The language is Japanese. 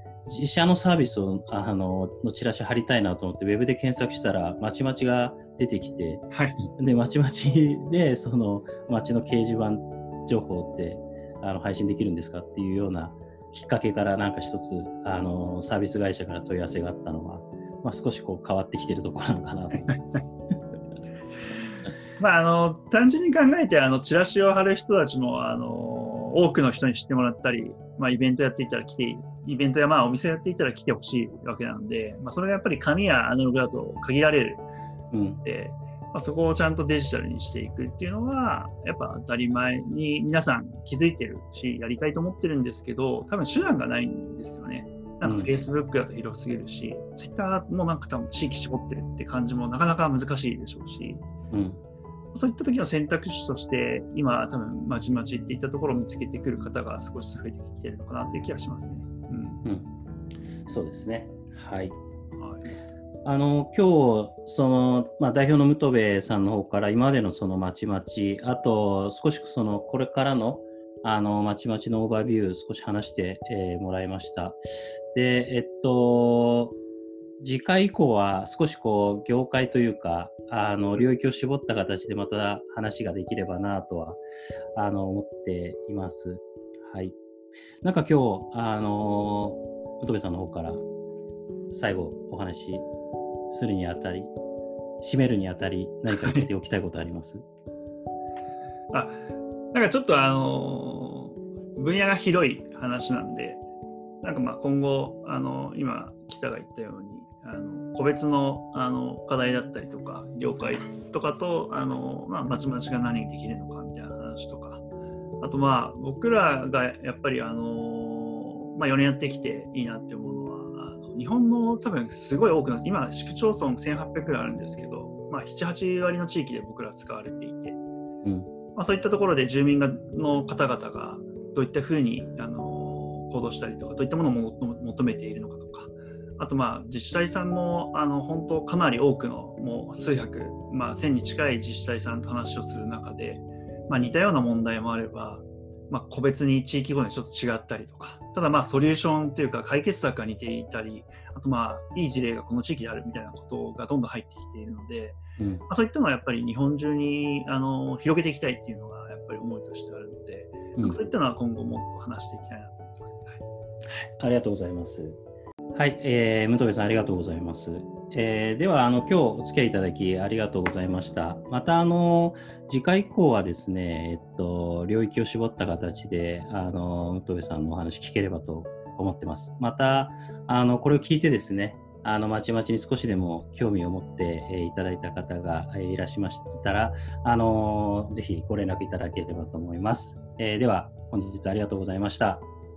自社のサービスをあののチラシ貼りたいなと思ってウェブで検索したらまちまちが出てきて、はい、でまちまちでその街の掲示板情報ってあの配信できるんですかっていうようなきっかけからなんか一つあのサービス会社から問い合わせがあったのは、まあ、少しこう変わってきてるところなのかなと。まあ、あの単純に考えてあのチラシを貼る人たちもあの多くの人に知ってもらったり、まあ、イベントやっていたら来てイベントやまあお店やっていたら来てほしいわけなんで、まあ、それがやっぱり紙やアナログだと限られるので、うん、まあ、そこをちゃんとデジタルにしていくっていうのはやっぱ当たり前に皆さん気づいてるしやりたいと思ってるんですけど多分手段がないんですよね。なんか Facebook だと広すぎるし、うん、Twitter もなんか多分地域絞ってるって感じもなかなか難しいでしょうし、うん、そういった時の選択肢として、今、多分まちまちっていったところを見つけてくる方が少し増えてきてるのかなという気がしますね。うん、うん、そうですね。はい。はい、あの今日その、まあ、代表の武部さんの方から今までのそのまちまち、あと少しそのこれからのあのまちまちのオーバービュー少し話して、えー、もらいました。で、えっと、次回以降は少しこう業界というかあの領域を絞った形でまた話ができればなとはあの思っています。はい。なんか今日あの乙部さんの方から最後お話しするにあたり締めるにあたり何か言っておきたいことあります？あなんかちょっとあの分野が広い話なんでなんかまあ今後あの今北が言ったようにあの個別のあの課題だったりとか業界とかとあの、まあ、まちまちが何できるのかみたいな話とかあとまあ僕らがやっぱりあの、まあ、4年やってきていいなって思うのはあの日本の多分すごい多くの今市区町村1800くらいあるんですけど、まあ、78割の地域で僕ら使われていて、うん。まあ、そういったところで住民がの方々がどういったふうにあの行動したりとかどういったものを求めているのかとか。あとまあ自治体さんもあの本当かなり多くのもう数百、まあ、1000に近い自治体さんと話をする中で、まあ、似たような問題もあれば、まあ、個別に地域ごとにちょっと違ったりとか。ただまあソリューションというか解決策が似ていたりあとまあいい事例がこの地域であるみたいなことがどんどん入ってきているので、うん、まあ、そういったのはやっぱり日本中にあの広げていきたいっていうのがやっぱり思いとしてあるので、うん、そういったのは今後もっと話していきたいなと思ってます、はい、ありがとうございます。はい、えー、武藤さんありがとうございます。えー、ではあの今日お付き合いいただきありがとうございました。またあの次回以降はですね、えっと領域を絞った形であの武藤さんのお話聞ければと思ってます。またあのこれを聞いてですね、あのまちまちに少しでも興味を持って、え、いただいた方が、え、いらっしゃいましたら、あのぜひご連絡いただければと思います。え、では本日ありがとうございました。ありが